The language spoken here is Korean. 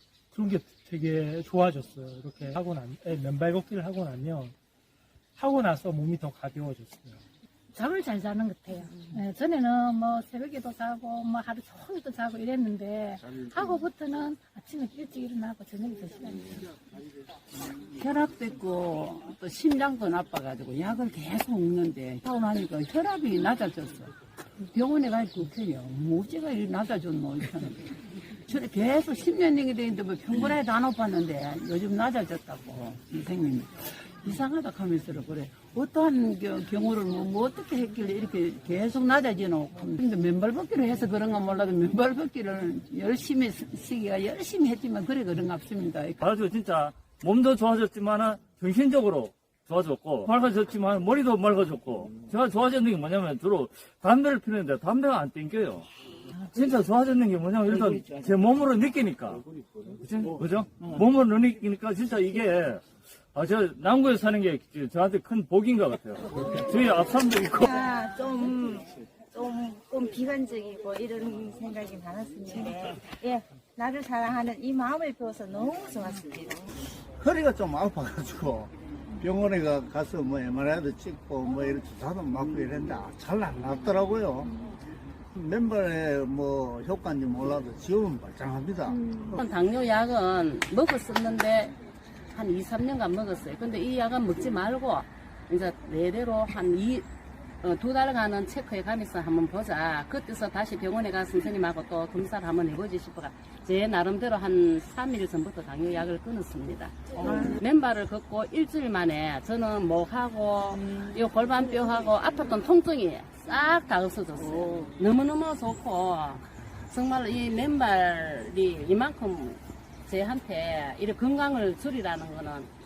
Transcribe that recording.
그런 게 되게 좋아졌어요. 이렇게 하고 난, 에, 맨발 걷기를 하고 나면 하고 나서 몸이 더 가벼워졌어요. 잠을 잘 자는 것 같아요. 네, 전에는 뭐 새벽에도 자고 뭐 하루 종일도 자고 이랬는데 하고부터는 아침에 일찍 일어나고 저녁에 두 시간 혈압도 있고 또 심장도 나빠가지고 약을 계속 먹는데 하고 나니까 혈압이 낮아졌어. 병원에 웃겨요. 뭐지가 이리 낮아졌노 이렇게. 저래 계속 10년 넘게 되는데 뭐 평균에도 안 높았는데 요즘 낮아졌다고 선생님 이 이상하다 하면서 그래. 어떠한 겨- 경우를 뭐, 뭐 어떻게 했길래 이렇게 계속 낮아지노? 근데 맨발 걷기를 해서 그런가 몰라도 맨발 걷기를 열심히 쓰기가 열심히 했지만 그래 그런가 없습니다. 아주 진짜 몸도 좋아졌지만 정신적으로 좋아졌고 맑아졌지만 머리도 맑아졌고. 제가 좋아졌는 게 뭐냐면 주로 담배를 피는데 담배가 안 땡겨요. 진짜 좋아졌는 게 뭐냐면 일단 제 몸으로 느끼니까. 그죠? 그죠? 몸으로 느끼니까 진짜 이게 아, 저 남구에 사는 게 저한테 큰 복인 것 같아요. 저희 앞사람도 있고 아, 좀, 좀, 좀 비관적이고 이런 생각이 많았었는데, 예, 나를 사랑하는 이 마음을 배워서 너무 좋았습니다. 허리가 좀 아파가지고 병원에 가- 가서 뭐 MRI도 찍고 뭐 이렇게 주사도 맞고 이랬는데 잘안 낫더라고요. 맨발에 뭐 효과인지 몰라도 지금은 말짱합니다. 당뇨 약은 먹었었는데 한 2, 3년간 먹었어요. 근데 이 약은 먹지 말고 이제 내대로 한 이, 어, 두 달간은 체크해 가면서 한번 보자. 그때서 다시 병원에 가서 선생님하고 또 검사를 한번 해보지 싶어가 제 나름대로 한 3일 전부터 당뇨 약을 끊었습니다. 맨발을 걷고 일주일 만에 저는 목하고 이 골반뼈하고 아팠던 통증이 싹 다 없어졌어요. 너무너무 좋고 정말 이 맨발이 이만큼 제한테 이렇게 건강을 줄이라는 거는